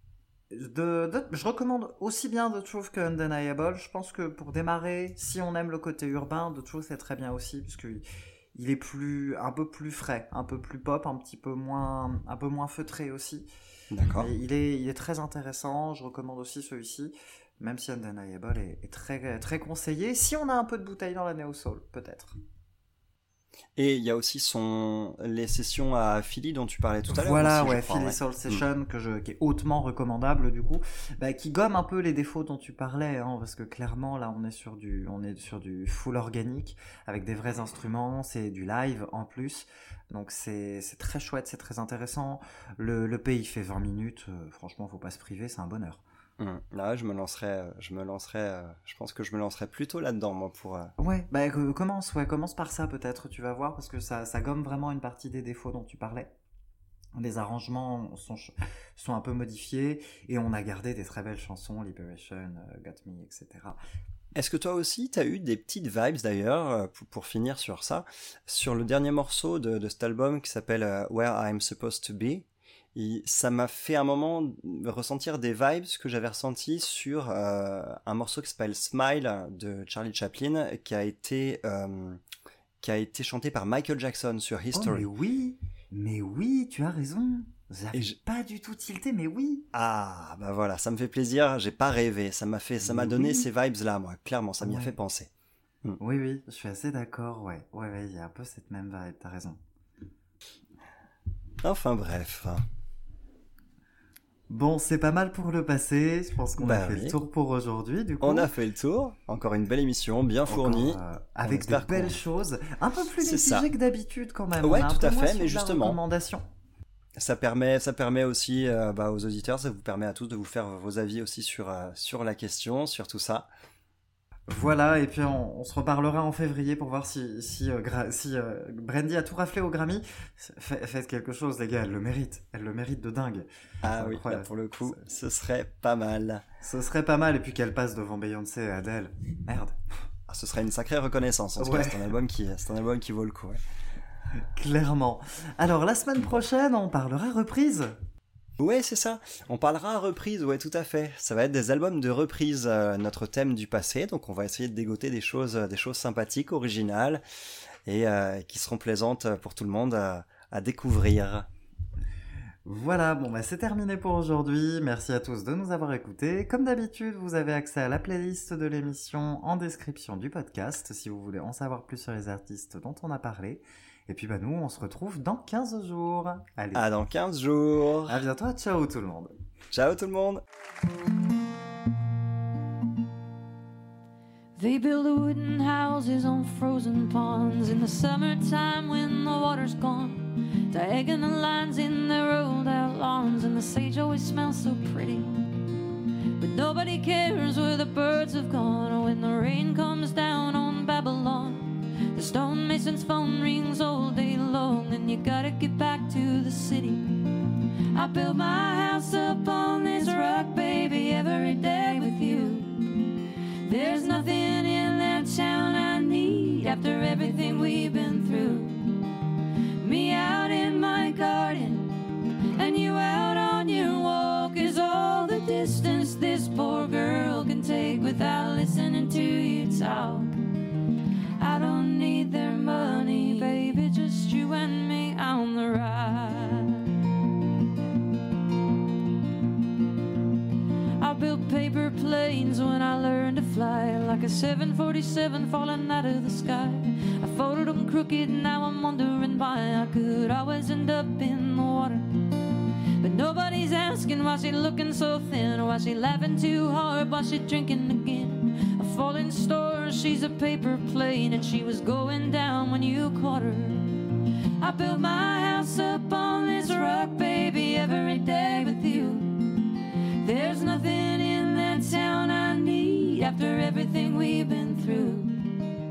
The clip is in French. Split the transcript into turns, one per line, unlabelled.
De, de- je recommande aussi bien The Truth que Undeniable. Je pense que pour démarrer, si on aime le côté urbain, The Truth est très bien aussi, puisque il est plus, un peu plus frais, un peu plus pop, un petit peu moins, un peu moins feutré aussi.
D'accord.
Il, est, il est très intéressant, je recommande aussi celui-ci, même si Undeniable est, est très, très conseillé, si on a un peu de bouteille dans la Neo Soul, peut-être.
Et il y a aussi son les sessions à Philly dont tu parlais tout à l'heure.
Voilà,
aussi,
ouais,
crois,
Philly
ouais.
Soul Session, que je, qui est hautement recommandable du coup, bah, qui gomme un peu les défauts dont tu parlais, hein, parce que clairement là on est sur du, on est sur du full organique, avec des vrais instruments, c'est du live en plus, donc c'est c'est très chouette, c'est très intéressant. Le, le pays fait 20 minutes, euh, franchement faut pas se priver, c'est un bonheur.
Hum. Là, je me lancerai, euh, je me lancerai, euh, je pense que je me lancerai plutôt là-dedans, moi, pour. euh,
Ouais, bah euh, commence, ouais, commence par ça peut-être, tu vas voir, parce que ça, ça gomme vraiment une partie des défauts dont tu parlais. Les arrangements sont, sont un peu modifiés et on a gardé des très belles chansons, Liberation, euh, Got Me, etc.
Est-ce que toi aussi, t'as eu des petites vibes d'ailleurs, pour, pour finir sur ça, sur le dernier morceau de, de cet album qui s'appelle euh, Where I'm Supposed to Be? Il- Ça m'a fait un moment ressentir des vibes que j'avais ressentis sur euh, un morceau qui s'appelle Smile de Charlie Chaplin, qui a été euh, qui a été chanté par Michael Jackson sur
Oh,
History.
mais oui, mais oui, tu as raison. J'avais
je-
pas du tout tilté, mais oui.
Ah, bah voilà, ça me fait plaisir. J'ai pas rêvé. Ça m'a fait, ça m'a donné
oui.
ces vibes là, moi. Clairement, ça m'y a
Ouais.
fait penser.
Oui, oui, je suis assez d'accord, ouais. Ouais, ouais, il y a un peu cette même vibe, t'as raison.
Enfin bref.
Bon, c'est pas mal pour le passé. Je pense qu'on
Bah
a fait
oui.
le tour pour aujourd'hui, du coup.
On a fait le tour. Encore une belle émission, bien
Encore,
fournie.
euh, avec de belles choses. Un peu plus mitigées que d'habitude, quand même.
Ouais,
On a un
tout à fait, mais justement. Ça permet, ça permet aussi euh, bah, aux auditeurs, ça vous permet à tous de vous faire vos avis aussi sur, euh, sur la question, sur tout ça.
Voilà, et puis on, on se reparlera en février pour voir si, si, euh, si euh, Brandy a tout raflé au Grammy. Fa- Faites quelque chose, les gars, elle le mérite. Elle le mérite de dingue.
Ah oui, là, pour le coup, ce serait pas mal.
Ce serait pas mal, et puis qu'elle passe devant Beyoncé et Adele. Merde.
Ah, ce serait une sacrée reconnaissance. En
Ouais.
c'est un album qui, c'est un album qui vaut le coup. ouais.
Clairement. Alors, la semaine prochaine, on parlera reprise.
Ouais, c'est ça. On parlera reprise, ouais, tout à fait. Ça va être des albums de reprise, euh, notre thème du passé. Donc, on va essayer de dégoter des choses, euh, des choses sympathiques, originales et euh, qui seront plaisantes pour tout le monde à, à découvrir.
Voilà, bon bah c'est terminé pour aujourd'hui. Merci à tous de nous avoir écoutés. Comme d'habitude, vous avez accès à la playlist de l'émission en description du podcast si vous voulez en savoir plus sur les artistes dont on a parlé. Et puis bah nous, on se retrouve dans 15 jours. Allez,
À dans 15 jours.
à bientôt, ciao tout le monde.
Ciao tout le monde.
They build wooden houses on frozen ponds in the summertime when the water's gone. Diagonal lines in their rolled out lawns, and the sage always smells so pretty. But nobody cares where the birds have gone or when the rain comes down on Babylon. The stonemason's phone rings all day long, and you gotta get back to the city. I built my house up on this rock, baby, every day with you. There's nothing in that town I need after everything we've been through. Me out in my garden and you out on your walk is all the distance this poor girl can take without listening to you talk. I don't need their money, baby, just you and me on the ride. I built paper planes when I learned to fly, like a 747 falling out of the sky. I folded them crooked, now I'm wondering why I could always end up in the water. But nobody's asking why she looking so thin, why she laughing too hard, why she drinking again. Falling star, she's a paper plane, and she was going down when you caught her. I built my house up on this rock, baby, every day with you. There's nothing in that town I need after everything we've been through.